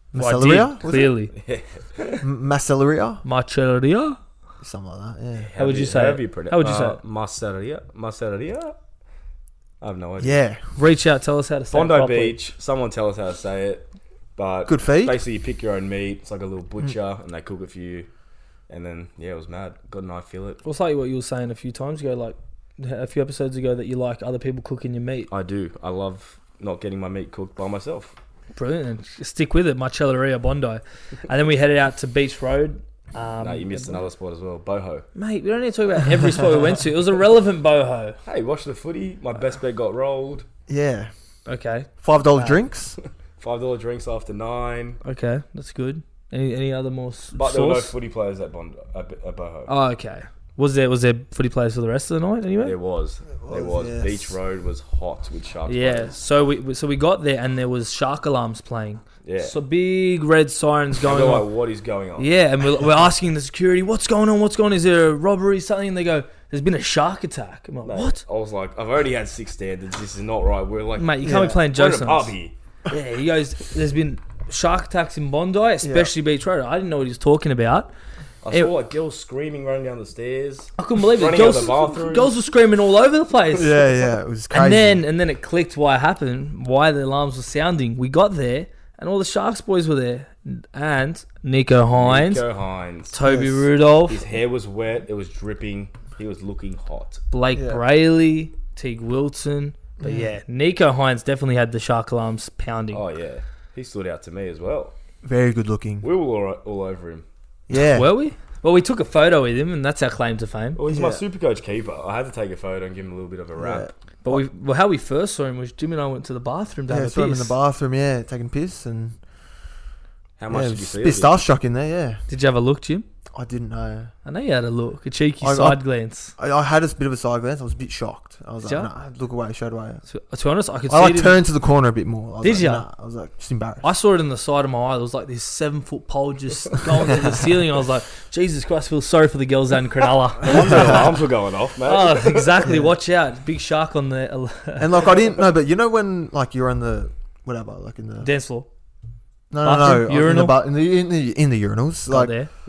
Well, I did, Macelleria? was it? clearly. M- Macelleria? Macelleria? something like that. Yeah, How would you say However it? you pronounce How would you say uh, it? Masseria? Masseria? I have no idea. yeah, Reach out, tell us how to say it Bondi properly. Beach. Someone tell us how to say it. But good feed. basically, you pick your own meat. It's like a little butcher, Mm. and they cook it for you. And then, yeah, it was mad. Got a knife fillet. Well, it's like what you were saying a few times ago, like a few episodes ago, that you like other people cooking your meat. I do. I love not getting my meat cooked by myself. Brilliant. Stick with it, Macelleria Bondi. And then we headed out to Beach Road. Um, no, you missed another spot as well. Boho. Mate, we don't need to talk about every spot we went to. It was a relevant boho. Hey, watch the footy. My best bet got rolled. yeah, Okay. five dollar Uh, drinks. Five dollar drinks after nine. Okay, that's good. Any any other more s- But there were no sauce? footy players at Bond at, B- at Boho. oh, okay. Was there was there footy players for the rest of the night anyway? There was, there was, was. yes. Beach Road was hot with sharks. Yeah. players. So we we- so we got there and there was shark alarms playing. yeah. So big red sirens I going go on. like, what is going on? Yeah, and we're, we're asking the security, what's going on? What's going on? Is there a robbery? Something? And they go, there's been a shark attack. I'm like, Mate, what? I was like, I've already had six standards. This is not right. We're like, Mate, you Yeah. can't be playing we're jokes in a on us. pub here. Yeah, he goes, there's been shark attacks in Bondi, especially Beach Road. I didn't know what he was talking about. I It- saw like girls screaming, running down the stairs. I couldn't believe it. Running out of Girls, the bathroom. girls were screaming all over the place. yeah, yeah, it was crazy. And then and then it clicked why it happened, why the alarms were sounding. We got there and all the Sharks boys were there. And Nico Hines, Nico Hines. Toby Yes. Rudolph, His hair was wet. It was dripping. He was looking hot. Blake Yeah. Brayley, Teague Wilton. But Mm. yeah, Nico Hines definitely had the shark alarms pounding. Oh yeah, he stood out to me as well. very good looking. We were all, all over him. Yeah, Oh. Were we? Well, we took a photo with him, and that's our claim to fame. Well, he's my Yeah. super coach keeper. I had to take a photo and give him a little bit of a rap. But we, well, how we first saw him was Jim and I went to the bathroom to yeah, have a saw him in piss. the bathroom. Yeah, taking piss and How much yeah, did you it's see? a of bit it? starstruck in there, yeah. Did you have a look, Jim? I didn't know. I know you had a look, a cheeky I- I- side glance. I, I had a bit of a side glance. I was a bit shocked. I was Did like, ya? nah, look away, showed away. To, to be honest, I could I see like it. in- turned to the corner a bit more. I was Did like, ya? Nah. I was like, just embarrassed. I saw it in the side of my eye. There was like this seven foot pole just going to the ceiling. I was like, Jesus Christ, I feel sorry for the girls down in Cronulla. No wonder alarms were going off, mate. oh, exactly. Watch out. Big shark on the uh, and like I didn't know, but you know when like you're on the whatever, like in the dance floor. no no no bathroom, in the, urinal? ba- in the in the in the urinals like Like, there.